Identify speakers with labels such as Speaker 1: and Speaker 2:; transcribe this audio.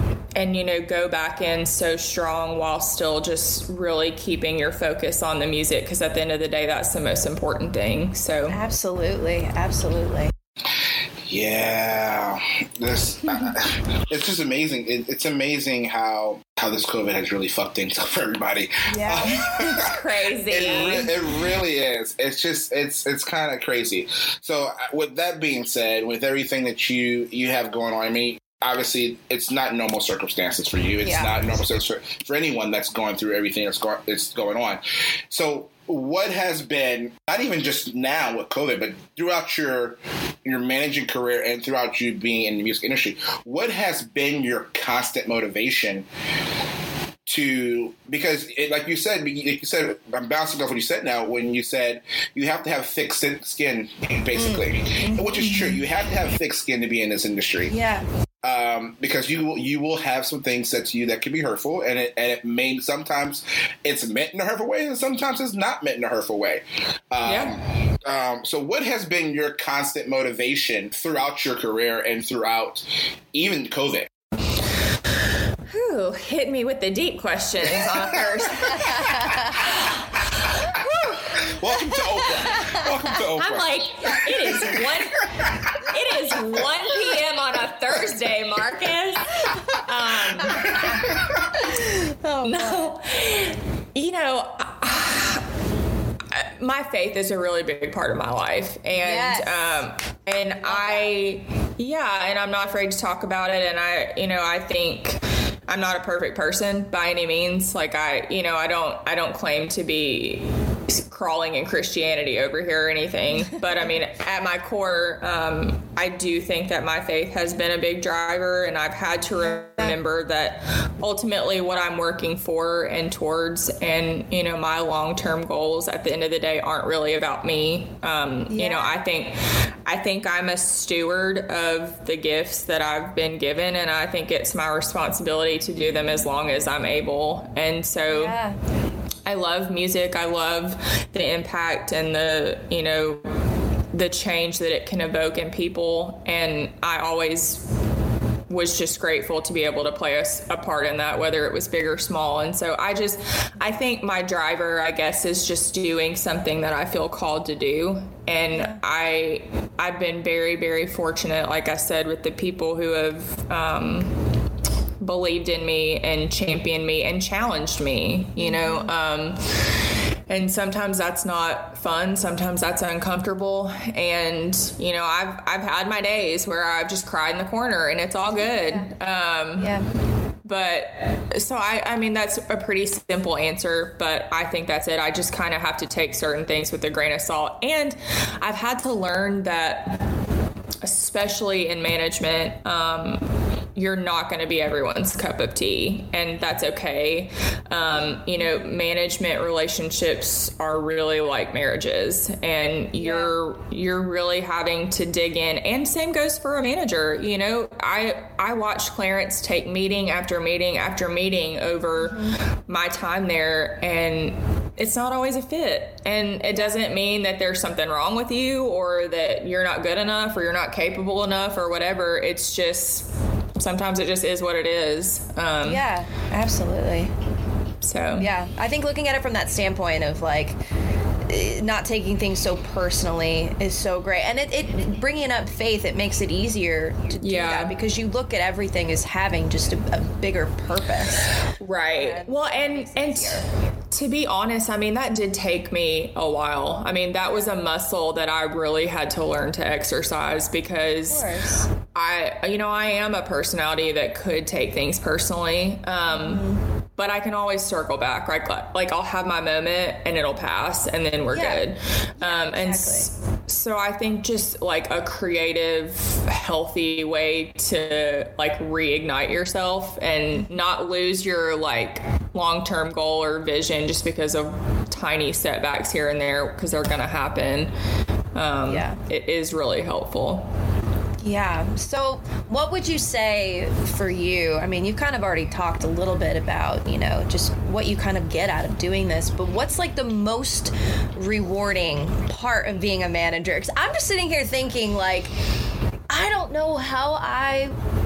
Speaker 1: and you know go back in so strong while still just really keeping your focus on the music because at the end of the day that's the most important thing so.
Speaker 2: Absolutely absolutely.
Speaker 3: Yeah this uh, it's just amazing it, it's amazing how how this covid has really fucked things up for everybody.
Speaker 1: Yeah. Um, it's crazy.
Speaker 3: It, it, really is. It's just it's it's kind of crazy. So with that being said with everything that you you have going on i mean obviously it's not normal circumstances for you. It's yeah. not normal circumstances for, for anyone that's going through everything that's, go, that's going on. So what has been not even just now with COVID, but throughout your your managing career and throughout you being in the music industry, what has been your constant motivation to because it, like you said, like you said, I'm bouncing off what you said now. When you said you have to have thick skin, basically, mm-hmm. which is true. You have to have thick skin to be in this industry.
Speaker 2: Yeah
Speaker 3: um, because you you will have some things said to you that can be hurtful, and it and it may sometimes it's meant in a hurtful way, and sometimes it's not meant in a hurtful way. Um, yeah. Um, so, what has been your constant motivation throughout your career and throughout even COVID?
Speaker 1: Whew, hit me with the deep questions on first.
Speaker 3: Welcome to Oprah. Welcome to Oprah.
Speaker 1: I'm like, it is one. It is 1 p.m. Thursday, Marcus. Um, oh, no, you know. my faith is a really big part of my life, and yes. um, and I, yeah, and I'm not afraid to talk about it. And I, you know, I think I'm not a perfect person by any means. Like I, you know, I don't, I don't claim to be crawling in Christianity over here or anything. But I mean, at my core, um, I do think that my faith has been a big driver, and I've had to remember that ultimately what I'm working for and towards, and you know, my long term goals at the end of the day aren't really about me. Um, yeah. You know, I think I think I'm a steward of the gifts that I've been given, and I think it's my responsibility to do them as long as I'm able. And so. Yeah I love music. I love the impact and the, you know, the change that it can evoke in people. And I always was just grateful to be able to play a, a, part in that, whether it was big or small. And so I just, I think my driver, I guess, is just doing something that I feel called to do. And I, I've been very, very fortunate, like I said, with the people who have, um, believed in me and championed me and challenged me, you know. Um, and sometimes that's not fun sometimes that's uncomfortable and you know i've i've had my days where i've just cried in the corner and it's all good
Speaker 2: yeah. Um, yeah.
Speaker 1: but so I, I mean that's a pretty simple answer but i think that's it i just kind of have to take certain things with a grain of salt and i've had to learn that especially in management um, you're not going to be everyone's cup of tea, and that's okay. Um, you know, management relationships are really like marriages, and you're you're really having to dig in. And same goes for a manager. You know, I I watched Clarence take meeting after meeting after meeting over mm-hmm. my time there, and it's not always a fit. And it doesn't mean that there's something wrong with you or that you're not good enough or you're not capable enough or whatever. It's just sometimes it just is what it is.
Speaker 2: Um, yeah, absolutely.
Speaker 1: So
Speaker 2: yeah, I think looking at it from that standpoint of like not taking things so personally is so great. And it, it bringing up faith it makes it easier to do yeah. that because you look at everything as having just a, a bigger purpose.
Speaker 1: Right. And well and and to be honest i mean that did take me a while. I mean that was a muscle that i really had to learn to exercise because i you know i am a personality that could take things personally um, mm-hmm. but I can always circle back. Right, like I'll have my moment and it'll pass, and then we're yeah. good. Um, and exactly. so I think just like a creative, healthy way to like reignite yourself and not lose your like long term goal or vision just because of tiny setbacks here and there because they're going to happen. Um, yeah, it is really helpful.
Speaker 2: Yeah. So, what would you say for you? I mean, you've kind of already talked a little bit about, you know, just what you kind of get out of doing this, but what's like the most rewarding part of being a manager? Because I'm just sitting here thinking, like, I don't know how I